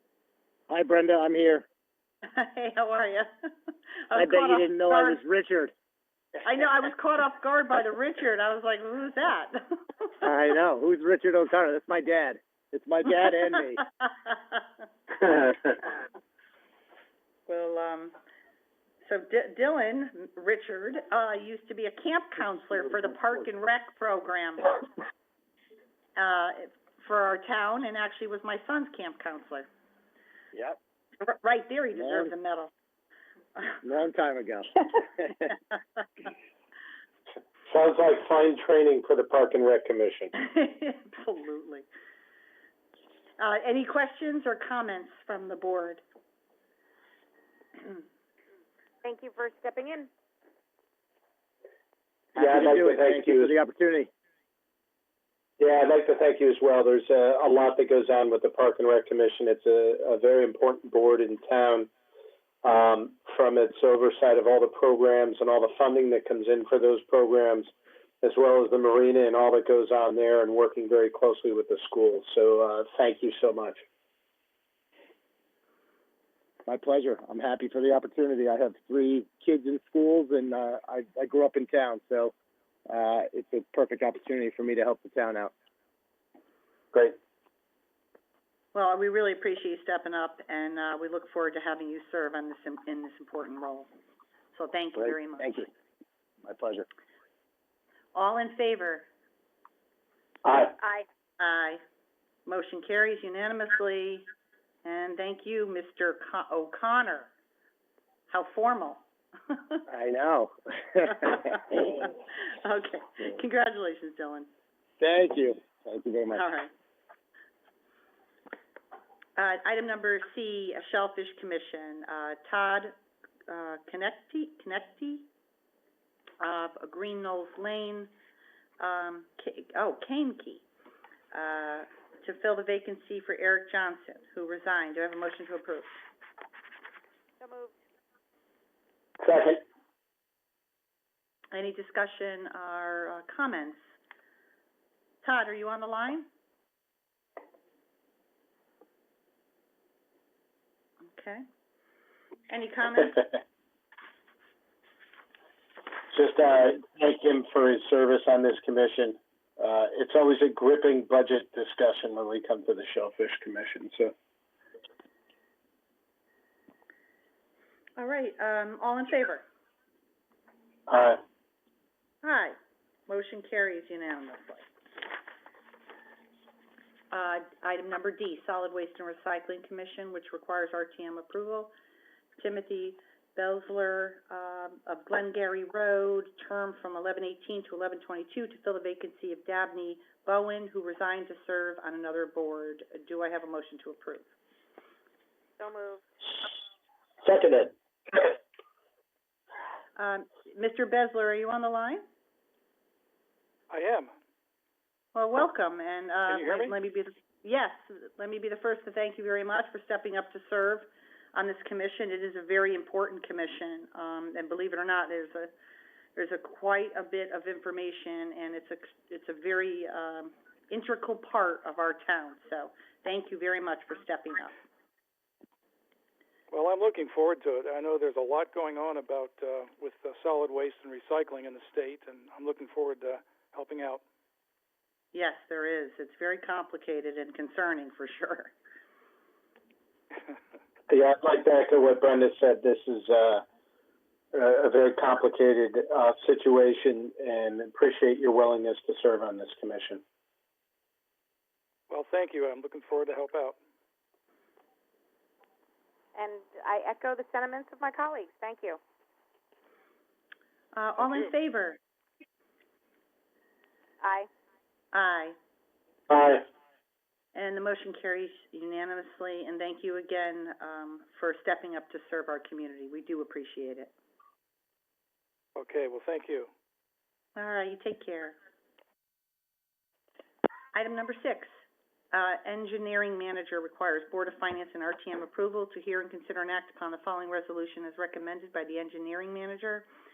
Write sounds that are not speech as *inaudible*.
*laughs* Hi Brenda, I'm here. Hey, how are *laughs* you? I bet you didn't know I was Richard. Oh, I know, I was caught off guard by the Richard, I was like, who's that? *laughs* I know, who's Richard O'Connor? That's my dad. It's my dad *laughs* and me. *laughs* Well, um, so D- Dylan, M- Richard, uh, used to be a camp counselor for the Park and Rec program, uh, for our town, and actually was my son's camp counselor. Yep, R- Right there, he deserves a medal. long time ago. Sounds like fine training for the Park and *laughs* Rec Commission. Absolutely. Uh, any questions or comments from the board? *clears throat* Thank you for stepping in. Yeah, I'd Happy like do to it. thank you you. for the opportunity. Yeah, I'd like to thank you as well. There's a, a lot that goes on with the Park and Rec Commission. It's a, a very important board in town, um, from its oversight of all the programs and all the funding that comes in for those programs, as well as the marina and all that goes on there, and working very closely with the schools. So uh, thank you so much. My pleasure. I'm happy for the opportunity. I have three kids in schools and, uh, I, I grew up in town, so, uh, it's a perfect opportunity for me to help the town out. Great. Well, we really appreciate you stepping up, and, uh, we look forward to having you serve on this, im- in this important role. So thank you Great. very much. Thank you. My pleasure. All in favor? Aye. Aye. Aye. Motion carries unanimously, and thank you, Mr. Co- O'Connor. How formal. *laughs* I know. *laughs* Okay, congratulations, Dylan. *laughs* Thank you. Thank you very much. All right. Uh, item number C, a Shellfish Commission, uh, Todd, uh, Connecty, Connecty, of Green Knolls Lane, um, K- oh, Kane Key, uh, to fill the vacancy for Eric Johnson, who resigned. Do I have a motion to approve? So moved. Second. Any discussion or, uh, comments? Todd, are you on the line? Okay. Any comments? *laughs* Just, uh, thank him for his service on this commission. Uh, it's always a gripping budget discussion when we come to the Shellfish Commission, so. All right, um, all in favor? Uh, Aye. Motion carries unanimously. Uh, item number D, Solid Waste and Recycling Commission, which requires RTM approval. Timothy Belzler, um, of Glengarry Road, term from eleven eighteen to eleven twenty-two to fill the vacancy of Dabney Bowen, who resigned to serve on another board. Do I have a motion to approve? So moved. seconded. Um, Mr. Besler, are you on the line? I am. Well, welcome, and, uh, Can you hear let- let me? me be, the yes, let me be the first to thank you very much for stepping up to serve on this commission. It is a very important commission, um, and believe it or not, there's a, there's a quite a bit of information, and it's a, it's a very, um, integral part of our town, so thank you very much for stepping up. Well, I'm looking forward to it. I know there's a lot going on about uh, with uh, solid waste and recycling in the state, and I'm looking forward to helping out. Yes, there is. It's very complicated and concerning, for sure. Yeah, I'd like to echo what Brenda said. This is, uh, a, a very complicated, uh, situation and appreciate your willingness to serve on this commission. Well, thank you. I'm looking forward to help out. And I echo the sentiments of my colleagues. Thank you. Uh, all in you. favor? Aye. Aye. Aye. And the motion carries unanimously, and thank you again, um, for stepping up to serve our community. We do appreciate it. Okay. Well, thank you. All right, you take care. Item number six, uh, engineering manager requires Board of Finance and RTM approval to hear and consider and act upon the following resolution as recommended by the engineering manager.